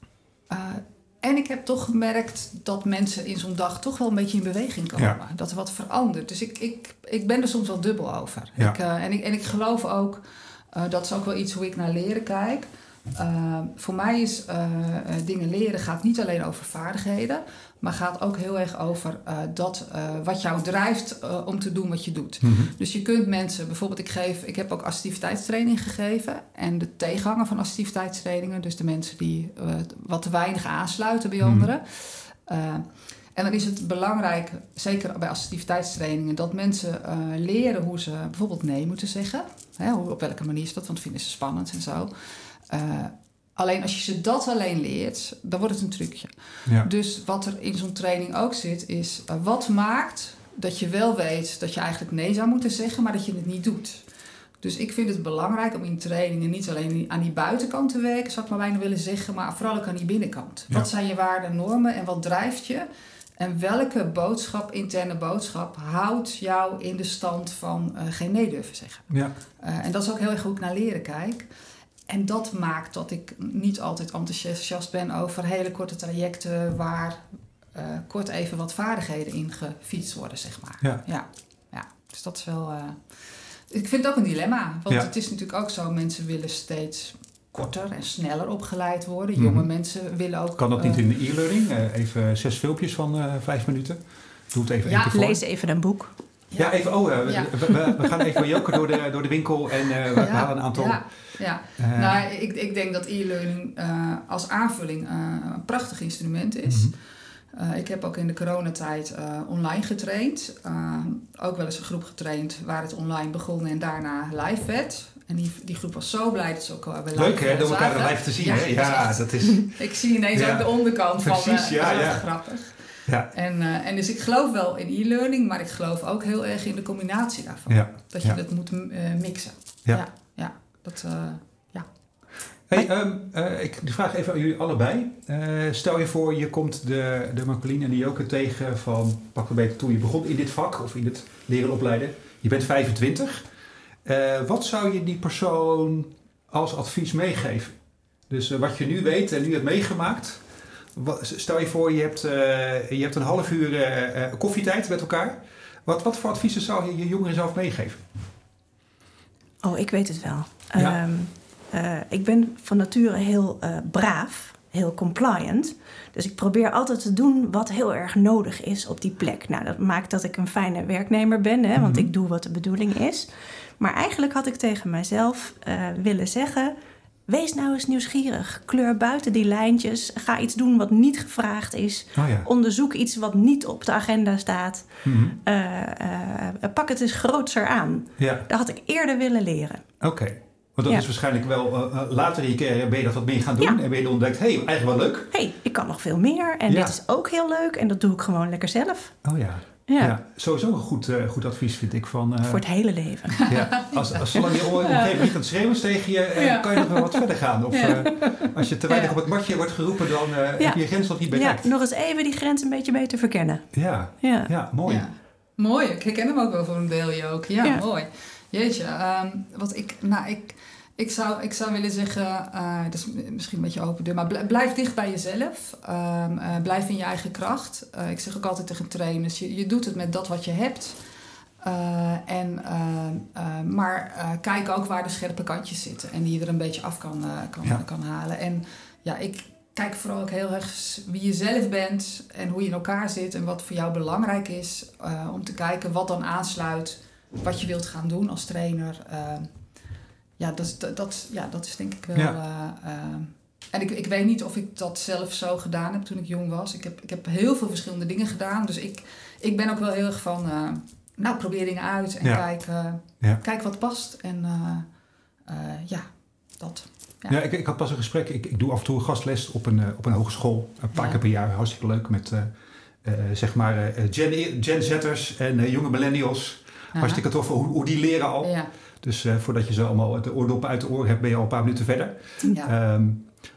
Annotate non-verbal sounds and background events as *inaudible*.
en ik heb toch gemerkt dat mensen in zo'n dag toch wel een beetje in beweging komen. Ja. Dat er wat verandert. Dus ik, ik, ik ben er soms wel dubbel over. Ja. Ik, en, ik, en ik geloof ook, dat is ook wel iets hoe ik naar leren kijk uh, voor mij is uh, dingen leren gaat niet alleen over vaardigheden, maar gaat ook heel erg over uh, dat wat jou drijft om te doen wat je doet. Mm -hmm. Dus je kunt mensen, bijvoorbeeld, ik, geef, ik heb ook assertiviteitstraining gegeven en de tegenhanger van assertiviteitstrainingen, dus de mensen die wat te weinig aansluiten bij anderen. Mm -hmm. En dan is het belangrijk, zeker bij assertiviteitstrainingen, dat mensen leren hoe ze bijvoorbeeld nee moeten zeggen. Hè, op welke manier is dat, want vinden ze spannend en zo. Uh, alleen als je ze dat alleen leert, dan wordt het een trucje. Ja. Dus wat er in zo'n training ook zit, is uh, wat maakt dat je wel weet dat je eigenlijk nee zou moeten zeggen, maar dat je het niet doet. Dus ik vind het belangrijk om in trainingen niet alleen aan die buitenkant te werken, zou ik maar bijna willen zeggen, maar vooral ook aan die binnenkant. Ja. Wat zijn je waarden en normen en wat drijft je? En welke boodschap, interne boodschap, houdt jou in de stand van uh, geen nee durven zeggen? Ja. Uh, en dat is ook heel erg goed naar leren kijk. En dat maakt dat ik niet altijd enthousiast ben over hele korte trajecten waar uh, kort even wat vaardigheden in gefietst worden, zeg maar. Ja. Ja, ja. Dus dat is wel. Uh, ik vind het ook een dilemma. Want ja. het is natuurlijk ook zo, mensen willen steeds korter en sneller opgeleid worden. Jonge mm -hmm. mensen willen ook. Kan dat niet uh, in de e-learning? even zes filmpjes van vijf minuten. Doe het even ja, één keer lees even een boek. Ja, even, oh, uh, ja. we, we, gaan even *laughs* joken door de, door de winkel en uh, we, ja. halen een aantal. Ja, ja. Uh, nou, ik, ik denk dat e-learning als aanvulling een prachtig instrument is. Mm -hmm. ik heb ook in de coronatijd online getraind. ook wel eens een groep getraind waar het online begon en daarna live werd. En die, die groep was zo blij dat ze ook weer live Leuk hè, eh, door elkaar live te zien. Ja, hè? Ja, dat is. Ik zie ineens ook de onderkant Precies, van... eh, ja, ja. grappig. Ja, En, eh, en dus ik geloof wel in e-learning, maar ik geloof ook heel erg in de combinatie daarvan. ja. Dat je Ja. dat moet eh, mixen. Ja. ja, ja. Dat, eh, Hey, ehm, eh, ik vraag even aan jullie allebei. Stel je voor, je komt de, de Marcolien en de Joke tegen van pak een beetje toen je begon in dit vak of in het leren opleiden. Je bent 25. Eh, wat zou je die persoon als advies meegeven? Dus wat je nu weet en nu hebt meegemaakt. Stel je voor, je hebt, eh, je hebt een half uur eh, eh, koffietijd met elkaar. Wat, wat voor adviezen zou je je jongeren zelf meegeven? Oh, ik weet het wel. Ja. Ehm, eh, ik ben van nature heel braaf, heel compliant. Dus ik probeer altijd te doen wat heel erg nodig is op die plek. Nou, dat maakt dat ik een fijne werknemer ben, hè, want Mhm. ik doe wat de bedoeling is. Maar eigenlijk had ik tegen mijzelf willen zeggen: wees nou eens nieuwsgierig. Kleur buiten die lijntjes. Ga iets doen wat niet gevraagd is. Oh ja. Onderzoek iets wat niet op de agenda staat. Mhm. Eh, eh, pak het eens grootser aan. Ja, Dat had ik eerder willen leren. oké. Want dat Ja. is waarschijnlijk wel eh, later in je carrière ben je dat wat meer gaan doen. Ja. En ben je ontdekt, hé, hey, eigenlijk wel leuk. hé, hey, ik kan nog veel meer en dit is ook heel leuk en dat doe ik gewoon lekker zelf. Oh ja. Ja, Ja, sowieso een goed, eh, goed advies vind ik. Van, eh, voor het hele leven. *laughs* ja, als, als zolang je omgeving niet aan het schreeuwen is tegen je, eh, Ja. kan je nog wel wat verder gaan. Of Ja. eh, als je te weinig Ja. op het matje wordt geroepen, dan eh, Ja. heb je je grens nog niet Ja, bereikt. nog eens even die grens een beetje beter verkennen. Ja, Ja. ja, mooi. Ja. Mooi, ik herken hem ook wel voor een deel ook. Ja, Ja. mooi. Jeetje, ehm, wat ik, nou, ik, ik, zou, ik zou willen zeggen, eh, dat is misschien een beetje open deur, maar bl- blijf dicht bij jezelf. Ehm, eh, blijf in je eigen kracht. Eh, ik zeg ook altijd tegen trainers, je, je doet het met dat wat je hebt. En, ehm, maar kijk ook waar de scherpe kantjes zitten en die je er een beetje af kan, kan, Ja. kan halen. En ja, ik kijk vooral ook heel erg wie je zelf bent en hoe je in elkaar zit en wat voor jou belangrijk is. om te kijken wat dan aansluit, wat je wilt gaan doen als trainer. Ja, dat, is- dat, dat, ja, dat is denk ik wel. Ja. eh, ehm, en ik, ik weet niet of ik dat zelf zo gedaan heb toen ik jong was. Ik heb, ik heb heel veel verschillende dingen gedaan. Dus ik, ik ben ook wel heel erg van, eh, nou probeer dingen uit en Ja. kijk, eh, Ja. kijk wat past. En eh, eh, ja, dat. Ja, Ja. ik, ik had pas een gesprek. Ik, ik doe af en toe een gastles op een, eh, op een hogeschool. Een paar keer per jaar. Hartstikke leuk. Met eh, eh, zeg maar eh, Gen, Gen Zetters en eh, jonge millennials. Aha. Hartstikke tof hoe, hoe die leren al. Ja, Dus eh, voordat je ze allemaal de oordoppen uit de oren hebt, ben je al een paar minuten verder. ja. Ehm,